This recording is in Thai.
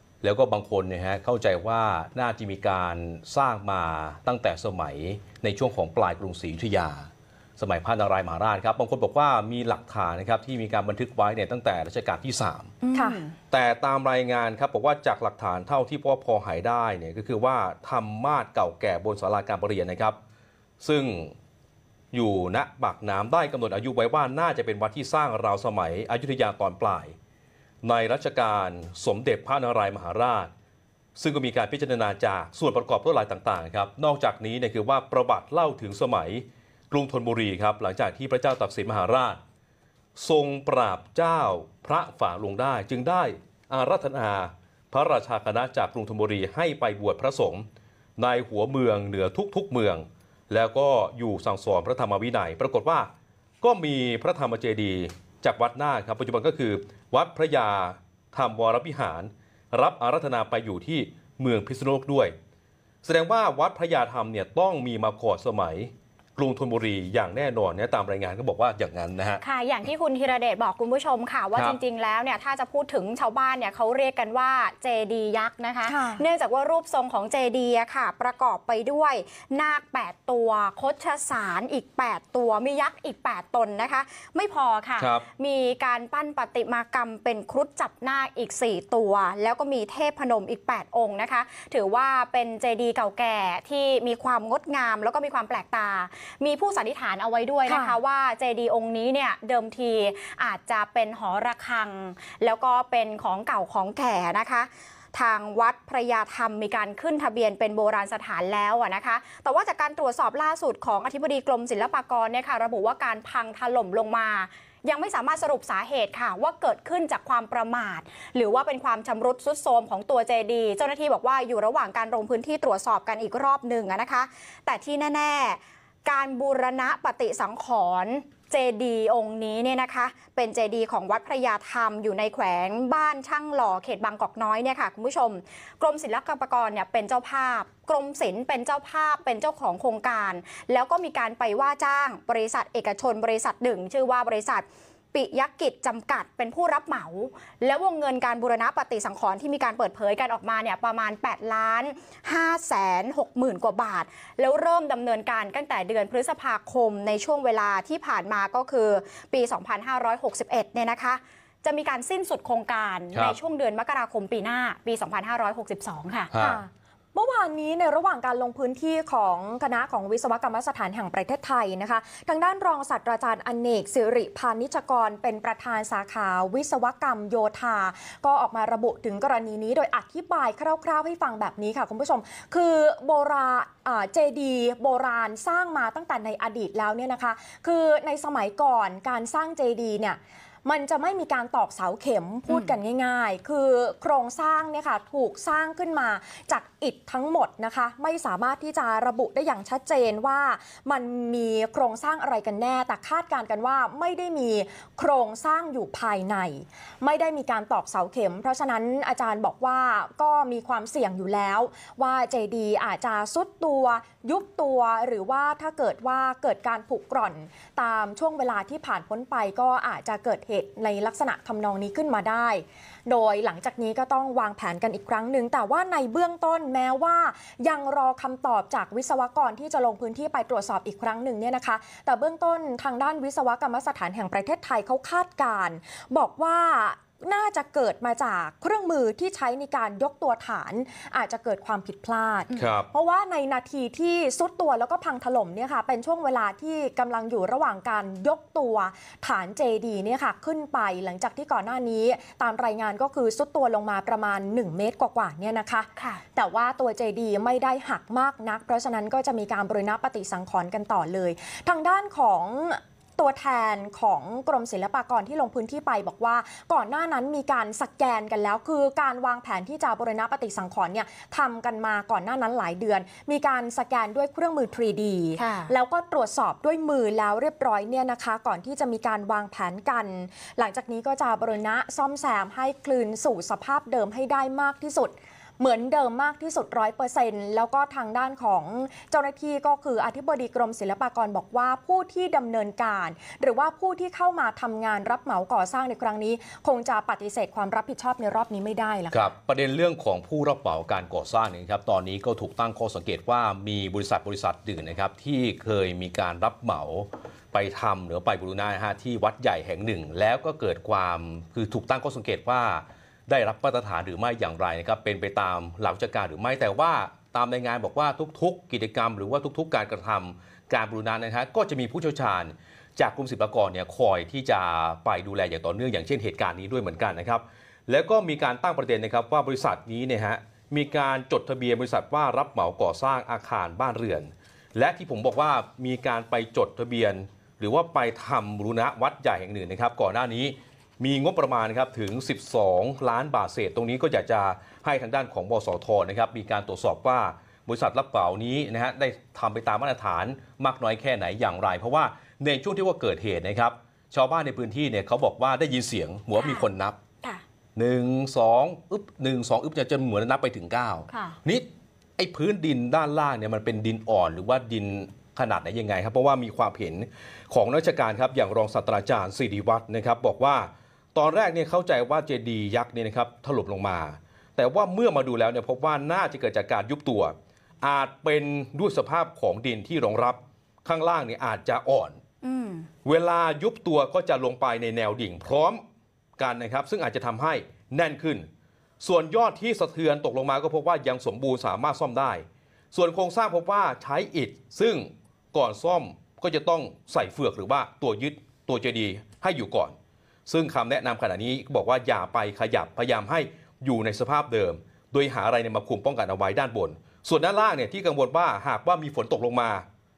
แล้วก็บางคนเนี่ยฮะเข้าใจว่าน่าจะมีการสร้างมาตั้งแต่สมัยในช่วงของปลายกรุงศรีอยุธยา สมัยพระนารายณ์มหาราชครับบางคนบอกว่ามีหลักฐานนะครับที่มีการบันทึกไว้เนี่ยตั้งแต่รัชกาลที่ 3 ค่ะ แต่ตามรายงานครับบอกว่าจากหลักฐานเท่าที่พ่อพอหายได้เนี่ยก็คือว่าทำมาดเก่าแก่บนศาลาการประเรียนนะครับ ซึ่ง อยู่ณปากน้ำได้กำหนดอายุไว้ว่าน่าจะเป็นวัดที่สร้างราวสมัยอยุธยาตอนปลาย ในรัชกาลสมเด็จพระนารายมหาราช ซึ่งก็มีการพิจารณาจากส่วนประกอบลวดลายต่างๆครับนอกจากนี้เนี่ยคือว่าประวัติเล่าถึงสมัยกรุงธนบุรีครับหลังจากที่พระเจ้าตากสินมหาราช ทรงปราบเจ้าพระฝ่าลงได้จึงได้อารัธนาพระราชาคณะจากกรุงธนบุรีให้ไปบวชพระสงฆ์ในหัวเมืองเหนือทุกๆเมือง แล้วก็อยู่สั่งสอนพระธรรมวินัย ปรากฏว่าก็มีพระธรรมเจดีจากวัดนาครับปัจจุบันก็คือ วัดพระยาธรรมวรวิหาร รับอารัธนาไปอยู่ที่เมืองพิษณุโลกด้วย แสดงว่าวัดพระยาธรรมเนี่ยต้องมีมาก่อนสมัย รุงธนบุรีอย่างแน่นอนเนี่ยตามรายงานก็บอกว่าอย่างนั้นนะฮะค่ะ อย่างที่คุณธีรเดชบอกคุณผู้ชมค่ะ ว่าครัจบริง ๆ แล้วเนี่ยถ้าจะพูดถึงชาวบ้านเนี่ยเขาเรียกกันว่าเจดียักษ์นะคะค่ะเนื่องจากว่ารูปทรงของเจดีย์อะค่ะ ประกอบไปด้วยนาค 8 ตัว คดชสารอีก 8 ตัวมียักษ์อีก 8 ตนนะคะ ไม่พอค่ะครับมีการปั้นประติมากรรมเป็นครุฑจับนาคอีก 4 ตัว แล้วก็มีเทพพนมอีก 8 องค์นะคะ ถือว่าเป็นเจดีย์เก่าแก่ที่มีความงดงามแล้วก็มีความแปลกตามีผู้สันนิษฐานเอาไว้ด้วยนะคะค่ะว่าเจดีย์องค์นี้เนี่ยเดิมทีอาจจะเป็นหอระฆัง แล้วก็เป็นของเก่าของแก่นะคะทางวัดพระยาธรรมมีการขึ้นทะเบียนเป็นโบราณสถานแล้วอะนะคะ แต่ว่าจากการตรวจสอบล่าสุดของอธิบดีกรมศิลปากรเนี่ยค่ะระบุว่าการพังถล่มลงมา ยังไม่สามารถสรุปสาเหตุค่ะ ว่าเกิดขึ้นจากความประมาท หรือว่าเป็นความชำรุดทรุดโทรมของตัวเจดีย์เจ้าหน้าที่บอกว่าอยู่ระหว่างการลงพื้นที่ตรวจสอบกันอีกรอบหนึ่งอะนะคะ แต่ที่แน่ ๆ การบูรณะปฏิสังขรณ์เจดีย์องค์นี้เนี่ยนะคะ เป็นเจดีย์ของวัดพระยาธรรมอยู่ในแขวงบ้านช่างหล่อเขตบางกอกน้อยเนี่ยค่ะคุณผู้ชม กรมศิลปากรเนี่ยเป็นเจ้าภาพ กรมศิลป์เป็นเจ้าภาพเป็นเจ้าของโครงการ แล้วก็มีการไปว่าจ้างบริษัทเอกชนบริษัทหนึ่ง ชื่อว่าบริษัท ปิยกิจจำกัดเป็นผู้รับเหมา แล้ววงเงินการบูรณะปฏิสังขรณ์ที่มีการเปิดเผยกันออกมาเนี่ยประมาณ8ล้าน5แสน6หมื่นกว่าบาท แล้วเริ่มดำเนินการตั้งแต่เดือนพฤษภาคมในช่วงเวลาที่ผ่านมาก็คือปี 2561 เนี่ยนะคะ จะมีการสิ้นสุดโครงการครับในช่วงเดือนมกราคมปีหน้าปี 2562 ค่ะฮะค่ะ เมื่อวานนี้ในระหว่างการลงพื้นที่ของคณะของวิศวกรรมสถานแห่งประเทศไทยนะคะ ทางด้านรองศาสตราจารย์อเนกสิริพานิชกร เป็นประธานสาขาวิศวกรรมโยธา ก็ออกมาระบุถึงกรณีนี้ โดยอธิบายคร่าว ๆ ให้ฟังแบบนี้ค่ะคุณผู้ชม คือโบราณเจดีโบราณสร้างมาตั้งแต่ในอดีตแล้วเนี่ยนะคะ คือในสมัยก่อนการสร้างเจดีเนี่ย มันจะไม่มีการตอกเสาเข็มพูดกันง่าย ๆ คือโครงสร้างเนี่ยค่ะถูกสร้างขึ้นมาจากอิฐทั้งหมดนะคะ ไม่สามารถที่จะระบุได้อย่างชัดเจนว่ามันมีโครงสร้างอะไรกันแน่ แต่คาดการณ์กันว่าไม่ได้มีโครงสร้างอยู่ภายใน ไม่ได้มีการตอกเสาเข็ม เพราะฉะนั้นอาจารย์บอกว่าก็มีความเสี่ยงอยู่แล้ว ว่าเจดีอาจจะซุดตัวยุบตัวหรือว่าถ้าเกิดว่าเกิดการผุกร่อน ตามช่วงเวลาที่ผ่านพ้นไปก็อาจจะเกิดเหตุในลักษณะทำนองนี้ขึ้นมาได้ โดยหลังจากนี้ก็ต้องวางแผนกันอีกครั้งหนึ่ง แต่ว่าในเบื้องต้นแม้ว่า ยังรอคำตอบจากวิศวกรที่จะลงพื้นที่ไปตรวจสอบอีกครั้งหนึ่งเนี่ยนะคะ แต่เบื้องต้นทางด้านวิศวกรรมสถานแห่งประเทศไทยเขาคาดการ บอกว่า น่าจะเกิดมาจากเครื่องมือที่ใช้ในการยกตัวฐาน อาจจะเกิดความผิดพลาด ครับเพราะว่าในนาทีที่ซุดตัวแล้วก็พังถล่มเนี่ยค่ะเป็นช่วงเวลาที่กำลังอยู่ระหว่างการยกตัวฐานเจดีเนี่ยค่ะขึ้นไปหลังจากที่ก่อนหน้านี้ ตามรายงานก็คือซุดตัวลงมาประมาณ 1 เมตรกว่าๆเนี่ยนะคะ ค่ะ แต่ว่าตัวเจดีไม่ได้หักมากนัก เพราะฉะนั้นก็จะมีการบริณปฏิสังขรณ์กันต่อเลย ทางด้านของ ตัวแทนของกรมศิลปากรที่ลงพื้นที่ไปบอกว่าก่อนหน้านั้นมีการสแกนกันแล้ว คือการวางแผนที่จะบริณปฏิสังขรณ์เนี่ยทำกันมาก่อนหน้านั้นหลายเดือน มีการสแกนด้วยเครื่องมือ 3D แล้วก็ตรวจสอบด้วยมือแล้วเรียบร้อยเนี่ยนะคะ ก่อนที่จะมีการวางแผนกัน หลังจากนี้ก็จะบรณะซ่อมแซมให้คลืนสู่สภาพเดิมให้ได้มากที่สุด เหมือนเดิมมากที่สุดร้อยเปอร์เซ็นต์แล้วก็ทางด้านของเจ้าหน้าที่ก็คืออธิบดีกรมศิลปากรบอกว่าผู้ที่ดำเนินการ หรือว่าผู้ที่เข้ามาทำงานรับเหมาก่อสร้างในครั้งนี้ คงจะปฏิเสธความรับผิดชอบในรอบนี้ไม่ได้แล้วครับ ประเด็นเรื่องของผู้รับเหมาการก่อสร้างนี่ครับตอนนี้ก็ถูกตั้งข้อสังเกตว่ามีบริษัทบริษัทอื่นนะครับที่เคยมีการรับเหมาไปทำหรือไปบูรณะนะฮะที่วัดใหญ่แห่งหนึ่ง แล้วก็เกิดความคือถูกตั้งข้อสังเกตว่า ได้รับมาตรฐานหรือไม่อย่างไรนะครับเป็นไปตามหลักวิชาการหรือไม่แต่ว่าตามในงานบอกว่าทุก ๆ กิจกรรม หรือว่าทุก ๆ การกระทำการบรูรณะนะฮะก็จะมีผู้เชี่ยวชาญ จากกรมศิลปากรเนี่ยคอยที่จะไปดูแลอย่างต่อเนื่องอย่างเช่นเหตุการณ์นี้ด้วยเหมือนกันนะครับแล้วก็มีการตั้งประเด็นนะครับว่าบริษัทนี้เนี่ยฮะมีการจดทะเบียนบริษัทว่ารับเหมาก่อสร้างอาคารบ้านเรือน และที่ผมบอกว่ามีการไปจดทะเบียน หรือว่าไปทำบูรณะวัดใหญ่แห่งหนึ่งนะครับ ก่อนหน้านี้ มีงบประมาณนะครับถึง 12 ล้านบาทเศษ ตรงนี้ก็อยากจะให้ทางด้านของบสทนะครับมีการตรวจสอบว่าบริษัทรับเหมานี้นะฮะได้ทำไปตามมาตรฐานมากน้อยแค่ไหนอย่างไร เพราะว่าในช่วงที่ว่าเกิดเหตุนะครับ ชาวบ้านในพื้นที่เนี่ยเขาบอกว่าได้ยินเสียงเหมือนว่ามีคนนับค่ะหนึ่งสองอึ๊บหนึ่งสองอึ๊บจะจนเหมือนนับไปถึง9ค่ะนี่ไอ้พื้นดินด้านล่างเนี่ยมันเป็นดินอ่อนหรือว่าดินขนาดไหนยังไงครับ เพราะว่ามีความเห็นของนักวิชาการครับอย่างรองศาสตราจารย์สิริวัฒน์นะครับ บอกว่า ตอนแรกเนี่ยเข้าใจว่าเจดีย์ยักษ์เนี่ยนะครับถล่มลงมา แต่ว่าเมื่อมาดูแล้วเนี่ยพบว่าน่าจะเกิดจากการยุบตัว อาจเป็นด้วยสภาพของดินที่รองรับข้างล่างเนี่ยอาจจะอ่อนอืมเวลายุบตัวก็จะลงไปในแนวดิ่งพร้อมกันนะครับ ซึ่งอาจจะทำให้แน่นขึ้น ส่วนยอดที่สะเทือนตกลงมาก็พบว่ายังสมบูรณ์สามารถซ่อมได้ ส่วนโครงสร้างพบว่าใช้อิฐซึ่งก่อนซ่อมก็จะต้องใส่เฟือกหรือว่าตัวยึดตัวเจดีย์ให้อยู่ก่อน ซึ่งคำแนะนำขณะนี้บอกว่าอย่าไปขยับพยายามให้อยู่ในสภาพเดิม โดยหาอะไรเนี่ยมาคุมป้องกันเอาไว้ด้านบน ส่วนด้านล่างเนี่ยที่กังวลว่าหากว่ามีฝนตกลงมา